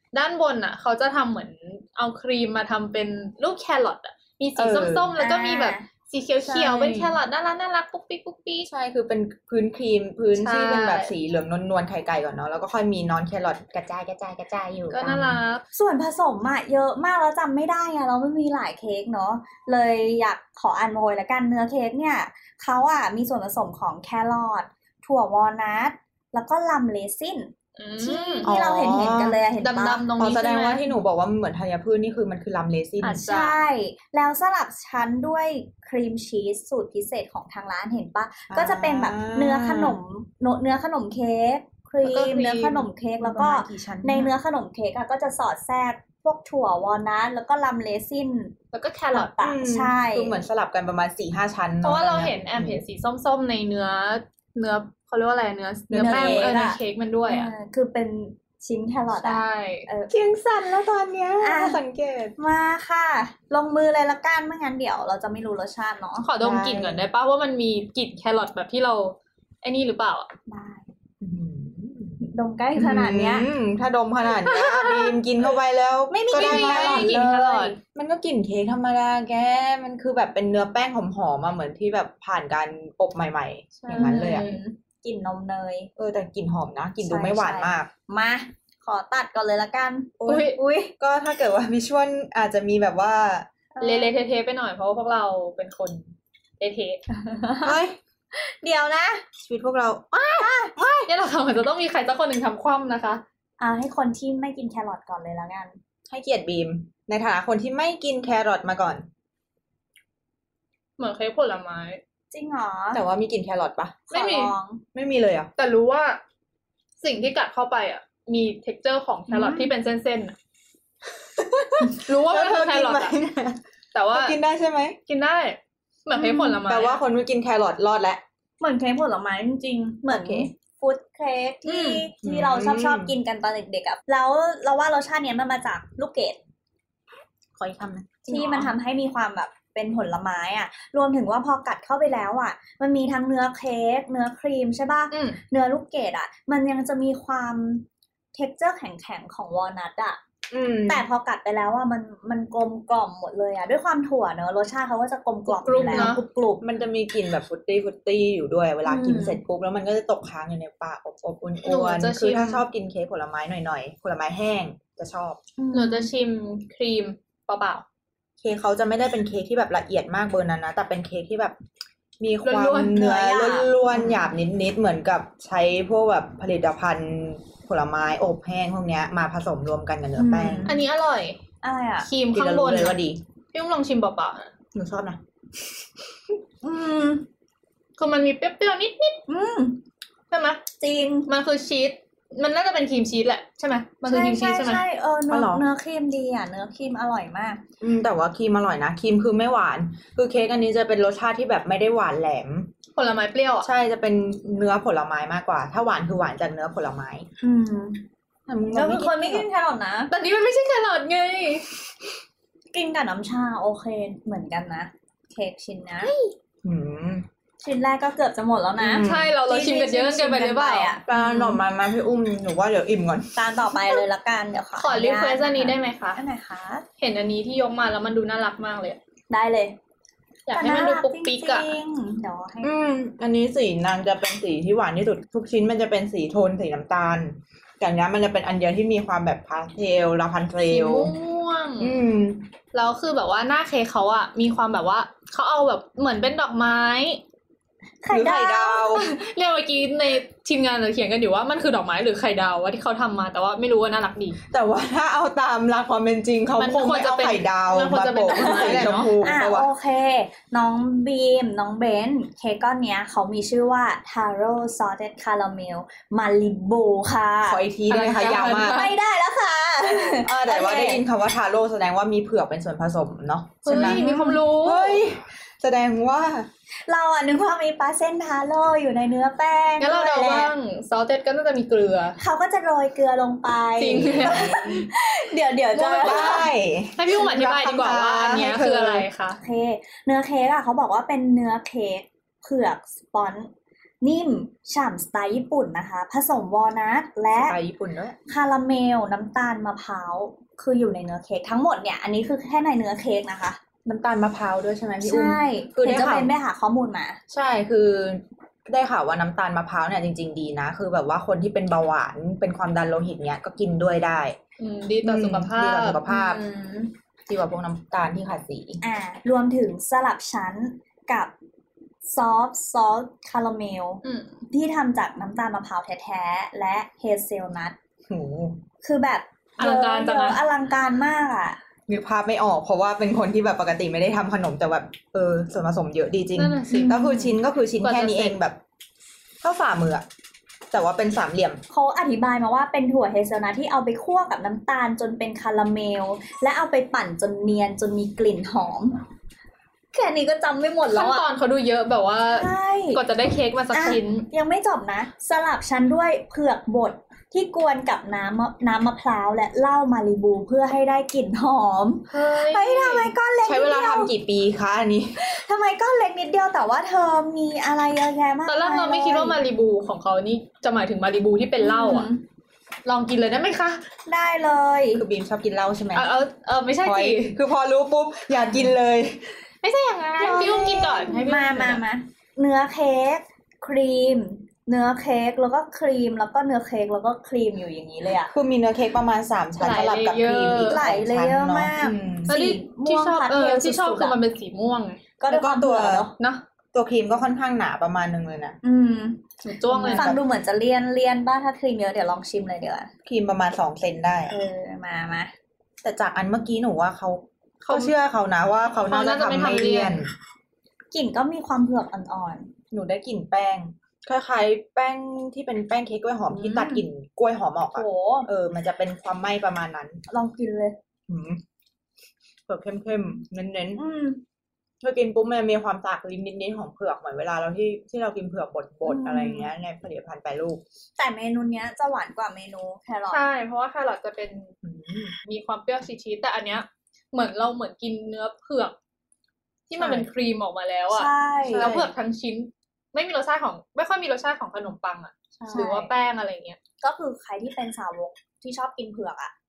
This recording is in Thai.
ด้านบนอ่ะ เขาจะทำเหมือนเอาครีมมาทำเป็นรูปแครอทอ่ะ มีสี เออ ส้มๆ แล้วก็มีแบบสีเขียว ใช่ ๆ เป็นแครอทน่ารักน่ารักปุ๊กปิ๊กปุ๊กปิ๊ก ใช่คือเป็นพื้นครีมพื้น ใช่ ที่เป็นแบบสีเหลืองนวลๆไข่ไก่ก่อนเนาะแล้วก็ค่อยมีนอนแครอทกระจายกระจายกระจายอยู่ ก็น่ารัก ส่วนผสมอะเยอะมากแล้วจำไม่ได้ไงเราไม่มีหลายเค้กเนาะ เลยอยากขออ่านโรยละกันเนื้อเค้กเนี่ยเขาอะมีส่วนผสมของแครอทถั่ววอลนัทแล้วก็ลัมเลซิน อื ที่ ม ที่เราเห็นเห็นกันเลยอะเห็นปะ ดำๆตรง อ๋อ นี้ แสด ใช่ ง ไหม ว่าที่หนูบอกว่ามันเหมือนธัญพืชนี่คือมันคือลำเลซิน อ่ะ ใช่ แล้วสลับชั้นด้วยครีมชีสสูตรพิเศษของทางร้านเห็นปะ อ่า ก็จะเป็นแบบเนื้อขนมเนเนื้อขนมเค้กครี แล้วก็ครี ม ม เนื้อขนมเค้กแล้วก็ ประมาณกี่ชั้นนะ ในเนื้อขนมเค้กอะก็จะสอดแทรกพวกถั่ววอลนัทแล้วก็ลัมเลซิน แล้วก็แครอท ต่างๆใช่ คือเหมือนสลับกันประมาณสี่ห้าชั้น เพ อะ ราะว่าเราเห็น ต แอ อ มเห็นสีส้มๆ ในเนื้อ เนื้อเขาเรียกว่าอะไรเนื้อเนื้อ เนื้อ แป้ง เค้ก เออเนื้อ อะ เค้กมันด้วยอ่ะ เออคือเป็นชิ้นแครอทอะใช่ เออ เชียงสั่นแล้วตอนเนี้ย อ่ะ สังเกต มาค่ะ ลงมือเลยละกันไม่งั้นเดี๋ยวเราจะไม่รู้รสชาติเนาะ ขอดมกลิ่นก่อนได้ปะว่ามันมีกลิ่นแครอทแบบที่เราไอ้นี่หรือเปล่าอะ ได้ดมใกล้ขนาดเนี้ย อืมถ้าดมขนาดเนี้ย บีมกินเข้าไปแล้ว ไม่มี ก็ กลิ่ ได้ นเลยกแครอทลิ่นแครอท มันก็กลิ่นเค้กธรรมดาแก มันคือแบบเป็นเนื้อแป้งหอมๆมาเหมือนที่แบบผ่านการอบใหม่ ๆ อย่างนั้นเลยอ่ะ มกลิ่นนมเนย เออแต่กลิ่นหอมนะกลิ่นดู ใช่ ไม่หวาน ใช่ มาก มา ขอตัดก่อนเลยละกัน อุ๊ อุ้ ย อุ้ย ก็ถ้าเกิดว่าวิชวลอาจจะมีแบบว่า เละๆเทะๆไปหน่อยเพราะว่าพวกเราเป็นคนเละเทะ เฮ้ย เดี๋ยวนะ ชีวิตพวกเรา เนี่ยเราอาจจะต้องมีใครสักคนหนึ่งทำคว่ำนะคะ อ่าให้คนที่ไม่กินแครอทก่อนเลยละกัน ให้เกียรติบีม ในฐานะคนที่ไม่กินแครอทมาก่อน เหมือนเค้กผลไม้ จริงเหรอ แต่ว่ามีกลิ่นแครอทปะ ขอลอง ไม่มีเลยอ่ะ แต่รู้ว่าสิ่งที่กัดเข้าไปอ่ะ มี texture ของแครอทที่เป็นเส้นๆอะรู้ว่า แล้ มั วน เธ คือ อแค กิน รอท ไหม อะแต่ว่า เธอกินได้ใช่ไหม กินได้ เหมือนเค้กผลไม้ แปลว่าคนไม่กินแครอทรอดแล้ว เหมือนเค้กผลไม้จริงๆ เหมือน โอเค ฝ ฟู้ดเค้กที่ อืม ที่เราชอบ อืม ชอบกินกันตอนเด็กๆอะแล้วเราว่ารสชาติเนี้ยมันมาจากลูกเกด ขออีกคำนะ ที่มันทำให้มีความแบบเป็นผลไม้อ่ะ รวมถึงว่าพอกัดเข้าไปแล้วอ่ะ มันมีทั้งเนื้อเค้กเนื้อครีมใช่ป่ะ อืม เนื้อลูกเกดอ่ะ มันยังจะมีความ เท็กเจอร์แข็งๆ ของวอลนัทอ่ะ อืม แต่พอกัดไปแล้วอ่ะมันมันกลมกล่อมหมดเลยอ่ะ ด้วยความถั่วเนอะรสชาติเขาก็จะกลมกล่อม กรุบๆ อยู่ เน แล้ว อะ กรุบกรุบ มันจะมีกลิ่นแบบฟรุตตี้ฟรุตตี้อยู่ด้วย เวลา อืม กินเสร็จปุ๊บแล้วมันก็จะตกค้างอยู่ในปากอบอบๆอุ่น หนูจะ ๆคืชิอม ถ้าชอบกินเค้กผลไม้หน่อยๆผลไม้แห้งจะชอบ หนูจะชิมครีมเปล่า เค้กเขาจะไม่ได้เป็นเค้กที่แบบละเอียดมากเบอร์นั้นนะ แต่เป็นเค้กที่แบบ มีความ ล้วนๆ เนื้อ เนื้อหยาบ ล้วนๆหยาบนิดๆเหมือนกับใช้พวกแบบผลิตภัณฑ์ผลไม้อบแห้งพวกเนี้ยมาผสมรวมกันกับเนื้อแป้ง ๆ อันนี้อร่อย ๆอะไรอ่ะ ครีม กิน ข้าง แล้ว บ รู้ น เลยว่าดี พี่อุ้มลองชิมเปล่าๆนะ หนูชอบนะ อืม คือมันมีเปรี้ยวๆนิด อืม ๆใช่ไหม จริง มันคือชีสมันน่าจะเป็นครีมชีสแหละใช่ไหมมันคือครีมชีสใช่ไหม ใช่เออเนื้ อ๋อ อ เหรอ เนื้อครีมดีอ่ะ เนื้อครีมอร่อยมาก อืมแต่ว่าครีมอร่อยนะครีมคือไม่หวาน คือเค้กอันนี้จะเป็นรสชาติที่แบบไม่ได้หวานแหลม ผลไม้เปรี้ยวอ่ะ ใช่จะเป็นเนื้อผลไม้มากกว่า ถ้าหวานคือหวานจากเนื้อผลไม้ อืม แต่มึง แล้วเป็นคนไม่กินแครอทนะ แต่นี้มันไม่ใช่แครอทไง กินกับน้ำชาโอเคเหมือนกันนะ เค้กชิ้นนะ อืม ชิ้นแรกก็เกือบจะหมดแล้วนะ อืม ใช่เราเราชิมกันเยอะเกินไปหรือเปล่า ชิมกันไปอะ ปลาหน่อไมามาพี่อุ้มหนูว่าเดี๋ยวอิ่มก่อน ตามต่อไปเลยละกันเดี๋ยวขอ ขอรีเควสอันนี้ได้ ไหม ไหมคะ อันไหนคะ เห็นอันนี้ที่ยกมาแล้วมันดูน่ารักมากเลยอะ ได้เลย อยากให้มันดูปุกปิกอะ แต่น่ารัจริงๆเดี๋ยวให้ อืม อันนี้สีนางจะเป็นสีที่หวานที่สุด ทุกชิ้นมันจะเป็นสีโทนสีน้ำตาลแต่อันเนี้ยมันจะเป็นอันเดียวที่มีความแบบพาสเทลลาพันเท สี ล ม่วง อืม แล้วคือแบบว่าหน้าเค้กเขาอะมีความแบบว่าเขาเอาแบบเหมือนเป็นดอกไม้ หรือไข่ดาว เรียกเมื่อกี้ในทีมงานเราเถียงกันอยู่ว่ามันคือดอกไม้หรือไข่ดาวว่าที่เขาทำมาแต่ว่าไม่รู้ว่าน่ารักดี แต่ว่าถ้าเอาตามราความเป็นจริงเขา มัน คงไม่เอาไข่ดาว มันควรจะเป็น มาโปะ มันควรจะเป็นดอกไม้แหละ สีช เนอะมพู อ่ะ ปะวะ โอเค น้องบีม น้องเบนซ์เค้กก้อนเนี้ยเขามีชื่อว่า Taro Salted Caramel Malibu ค่ะ ขออีกทีได้ไหมคะยาวมาก ไม่ได้แล้วค่ะ เออแต่ว่าได้ยินคำว่าทาโร่แสดงว่ามีเผือกเป็นส่วนผสมเนาะ เฮ้ ใช่ไหม ยมีความรู้ เฮ้ย แสดงว่า เราอ่ะนึกว่ามีปลาเส้นทาโร่อยู่ในเนื้อแป้ง งั้นเราเดา ด้วยแหละ บ้างซอเต็ดก็น่าจะมีเกลือ เขาก็จะโรยเกลือลงไป จริง เดี๋ยวเดี๋ยวจะ โรยไป ได้ ให้พี่อุ้มอธิบายดีกว่าว่าอันเนี้ยคืออะไรคะ โอเคเนื้อเค้กอะเขาบอกว่าเป็นเนื้อเค้กเผือกสปอนจ์นิ่ม ฉ่ำสไตล์ญี่ปุ่นนะคะ ผสมวอลนัทและ ไปญี่ปุ่นด้วย คาราเมลน้ำตาลมะพร้าวคืออยู่ในเนื้อเค้กทั้งหมดเนี่ย อันนี้คือแค่ในเนื้อเค้กนะคะ น้ำตาลมะพร้าวด้วยใช่ไหมพี่อุ้ม ใช่ คือ เห็นเจะ ได้ข่าว เป็นไปหาข้อมูลมา ใช่คือได้ข่าวว่าน้ำตาลมะพร้าวเนี่ยจริง ๆ ดีนะ คือแบบว่าคนที่เป็นเบาหวานเป็นความดันโลหิตเนี่ยก็กินด้วยได้ อืมดีต่อสุขภา ดี พ ต่อสุขภาพ อืม ดีกว่าพวกน้ำตาลที่ขาดสี อ่ารวมถึงสลับชั้นกับซอฟซอสคาราเมล อืม ที่ทำจากน้ำตาลมะพร้าวแท้ๆ และเฮเซลนัท โหู คือแบบ อลังการจัง เย นะ อะๆอลังการมากอ่ะ นึกภาพไม่ออก เพราะว่าเป็นคนที่แบบปกติไม่ได้ทำขนมแต่แบบเออส่วนผสมเยอะดีจริง นั่นน่ะสิ แล้วคือชิ้นก็คือชิ้น กว่าจะ แค่นี้ เสร็จเองแบบเท่าฝ่ามืออะแต่ว่าเป็นสามเหลี่ยม เขาอธิบายมาว่าเป็นถั่วเฮเซลนัทที่เอาไปคั่วกับน้ำตาลจนเป็นคาราเมล และเอาไปปั่นจนเนียนจนมีกลิ่นหอม แค่นี้ก็จำไม่หมดแล้ ขั้ วน ตอ อ่ะ นเขาดูเยอะแบบว่า ใช่ กว่าจะได้เค้กมาสักชิ้น ยังไม่จบนะ สลับชั้นด้วยเผือกบดที่กวนกับน้ำมะน้ำมะพร้าวและเหล้ามาริบูเพื่อให้ได้กลิ่นหอม เฮ้ย เฮ้ยทำไมก้อนเล็ก ใช้ นิด เวลา เดียทำว กี่ปีคะอันนี้ ทำไมก้อนเล็กนิดเดียวแต่ว่าเธอมีอะไรเยอะแยะมาก ตอนแรกเราไม่คิดว่ามาริบูของเขานี่จะหมายถึงมาริบูที่เป็นเหล้าอ่ะ ม ลองกินเลยได้ไหมคะ ได้เลย คือบีมชอบกินเหล้าใช่ไหม เออเออเออไม่ใช่ พอย สิ คือพอรู้ปุ๊บอยากกินเลย ไม่ใช่อย่างนั้นพี่อุ้มกินก่อนให้พี่ มา อุ้ มามาเนื้อเค้กครีม เนื้อเค้กแล้วก็ครีมแล้วก็เนื้อเค้กแล้วก็ครีมอยู่อย่างนี้เลยอ่ะ คือมีเนื้อเค้กประมาณสามชั้นสลับกับครีมอีก หลายเลเยอร์ สงชั้นนะ มาก อืม แล้วที่ สีม่ ที่ วง ชอบ พาส เอ เทล อที่ชอบ สุดๆ คือ อะ มันเป็นสีม่วงไง ก็ด้ แล้วควยก็ วาม ตั เผื ว อกเนาะ เนอะ ตัวครีมก็ค่อนข้างหนาประมาณนึงเลยนะ อืม หนูจ้วงเลย ฟังดูเหมือนจะเลี่ยนเลี่ยนบ้างถ้าครีมเยอะเดี๋ยวลองชิมเลยเดี๋ยวา ครีมประมาณสองเซนได้ เออมามา แต่จากอันเมื่อกี้หนูว่าเขาเขาเชื่อเขานะว่าเขาน่าจะทำไม่เลี่ยน กลิ่นก็มีความเผือกอ่อน หนูได้กลิ่นแป้งคล้ายๆแป้งที่เป็นแป้งเค้กกล้วยหอมที่ตัดกลิ่นกล้วยหอมออก ๆ อะ โห เออ มันจะเป็นความไหม้ประมาณนั้น ลองกินเลย หืมเผือกเข้มๆเน้น อืม อกินปุ๊บมันมีความสากลิ้นนิดๆของเผือกเหมือนเวลาเราที่ที่เรากินเผือกบดๆอะไรอย่างเงี้ยในผลิตภัณฑ์แปรรูป แต่เมนูเนี้ยจะหวานกว่าเมนูแครอท ใช่ เพราะว่าแครอทจะเป็น อืม มีความเปรี้ยวชีสๆแต่อันเนี้ย เหมือนเราเหมือนกินเนื้อเผือก ที่มัน ใช่ เป็นครีมออกมาแล้วอ่ะ ใช่ แล้วเผือกทั้งชิ้น ไม่มีรสชาติของ ไม่ค่อยมีรสชาติของขนมปังอ่ะ ใช่ หรือว่าแป้งอะไรเงี้ย ก็คือใครที่เป็นสาวกที่ชอบกินเผือกอะ